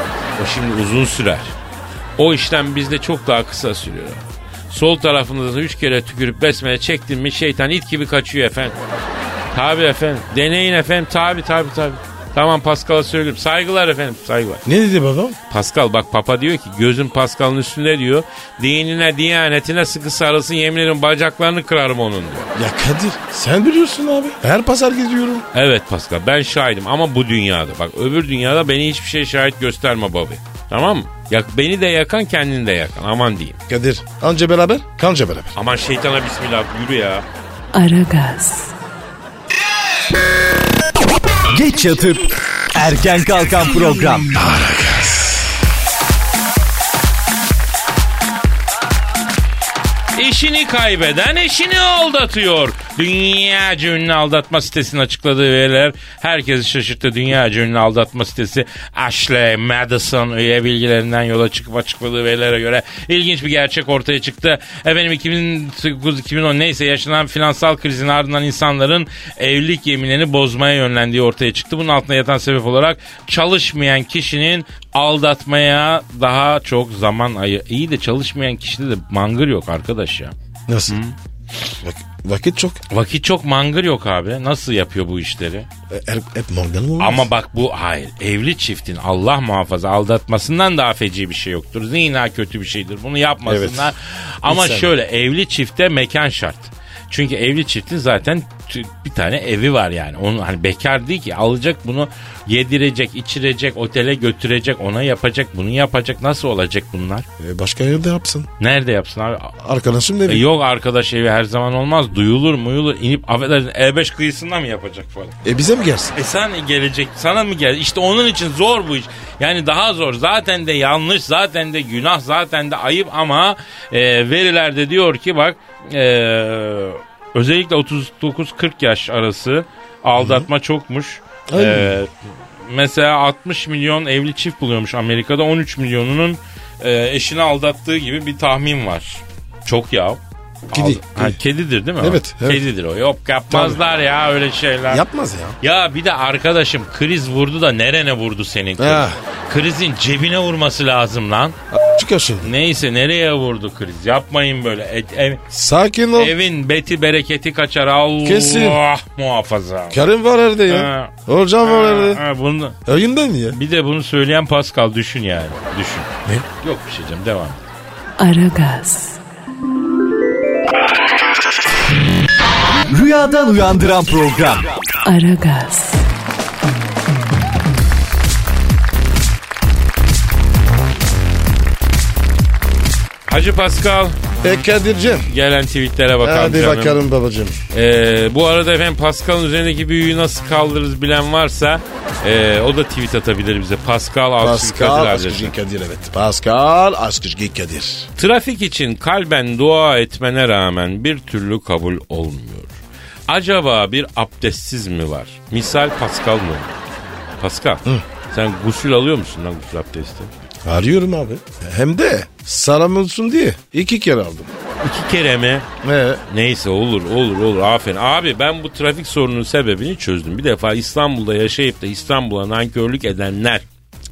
O şimdi uzun sürer. O işlem bizde çok daha kısa sürüyor. Sol tarafınızı üç kere tükürüp besmele çektin mi şeytan it gibi kaçıyor efendim. Tabi efendim. Deneyin efendim. Tabi tabi tabi. Tamam Pascal'a söylüyorum. Saygılar efendim saygılar. Ne dedi babam? Pascal bak papa diyor ki gözün Pascal'ın üstünde diyor. Dinine diyanetine sıkı sarılsın yemin ederim bacaklarını kırarım onun diyor. Ya Kadir sen biliyorsun abi. Her pazar geziyorum. Evet Pascal ben şahidim ama bu dünyada. Bak öbür dünyada beni hiçbir şey şahit gösterme babi. Tamam mı? Yak, beni de yakan kendini de yakan aman diyeyim. Kadir anca beraber kanca beraber. Aman şeytana bismillah yürü ya. Aragaz, Geç yatıp erken kalkan program. Eşini kaybeden eşini aldatıyor. Dünya ünlü aldatma sitesinin açıkladığı veriler herkesi şaşırttı. Dünya ünlü aldatma sitesi Ashley Madison üye bilgilerinden yola çıkıp açıkladığı verilere göre ilginç bir gerçek ortaya çıktı. Efendim 2009-2010 neyse yaşanan finansal krizin ardından insanların evlilik yeminlerini bozmaya yönlendiği ortaya çıktı. Bunun altında yatan sebep olarak çalışmayan kişinin aldatmaya daha çok zaman ayı. İyi de çalışmayan kişide de mangır yok arkadaş ya. Nasıl? Bak, vakit çok. Vakit çok mangır yok abi. Nasıl yapıyor bu işleri? E, Her, hep Morgan olmaz. Ama bak bu hayır. Evli çiftin Allah muhafaza aldatmasından daha feci bir şey yoktur. Zina kötü bir şeydir. Bunu yapmasınlar. Evet. Ama İnsan. şöyle evli çifte mekan şart. Çünkü evli çiftin zaten t- bir tane evi var yani. Onun hani bekar değil ki alacak bunu yedirecek, içirecek, otele götürecek, ona yapacak, bunu yapacak. Nasıl olacak bunlar? E, başka yerde yapsın. Nerede yapsın abi? Arkadaşım E, dedi. yok arkadaş evi her zaman olmaz. Duyulur muyulur. inip affedersin E5 kıyısında mı yapacak falan? E, bize mi gelsin? E sen gelecek sana mı gel? İşte onun için zor bu iş. Yani daha zor. Zaten de yanlış, zaten de günah, zaten de ayıp ama e, verilerde diyor ki bak e, özellikle 39-40 yaş arası aldatma çokmuş. Aynen. E, mesela 60 milyon evli çift buluyormuş Amerika'da 13 milyonunun e, eşini aldattığı gibi bir tahmin var. Çok ya. Kedi, Aldı- kedi. Ha, kedidir değil mi? o? Evet, evet. Kedidir o. Yok yapmazlar ya öyle şeyler. Yapmaz ya. Ya bir de arkadaşım kriz vurdu da nerene vurdu senin kriz? Ah. Krizin cebine vurması lazım lan. A- Çıkar şimdi. Neyse nereye vurdu kriz? Yapmayın böyle. E- ev- Sakin ol. evin beti bereketi kaçar. Allah Oh. Kesin. muhafaza. Karın var evde ya. Ha. Hocam var evde. Ha, bunu, Ayından ya. bir de bunu söyleyen Pascal düşün yani. Düşün. Ne? Yok bir şey canım devam. Aragaz, Rüyadan uyandıran program. Aragaz, Hacı Pascal E Kadir'cim. gelen tweetlere bakalım Hadi canım. bakalım babacığım. Ee, bu arada efendim Pascal'ın üzerindeki büyüyü nasıl kaldırırız bilen varsa e, o da tweet atabilir bize. Pascal Altçı Kadir Pascal adresi. Askışgi Kadir evet. Pascal Askışgi Kadir. Trafik için kalben dua etmene rağmen bir türlü kabul olmuyor. Acaba bir abdestsiz mi var? Misal Pascal mı? Pascal sen gusül alıyor musun lan gusül abdesti? Arıyorum abi. Hem de salam olsun diye iki kere aldım. İki kere mi? Ee, Neyse olur olur olur aferin. Abi ben bu trafik sorununun sebebini çözdüm. Bir defa İstanbul'da yaşayıp da İstanbul'a nankörlük edenler.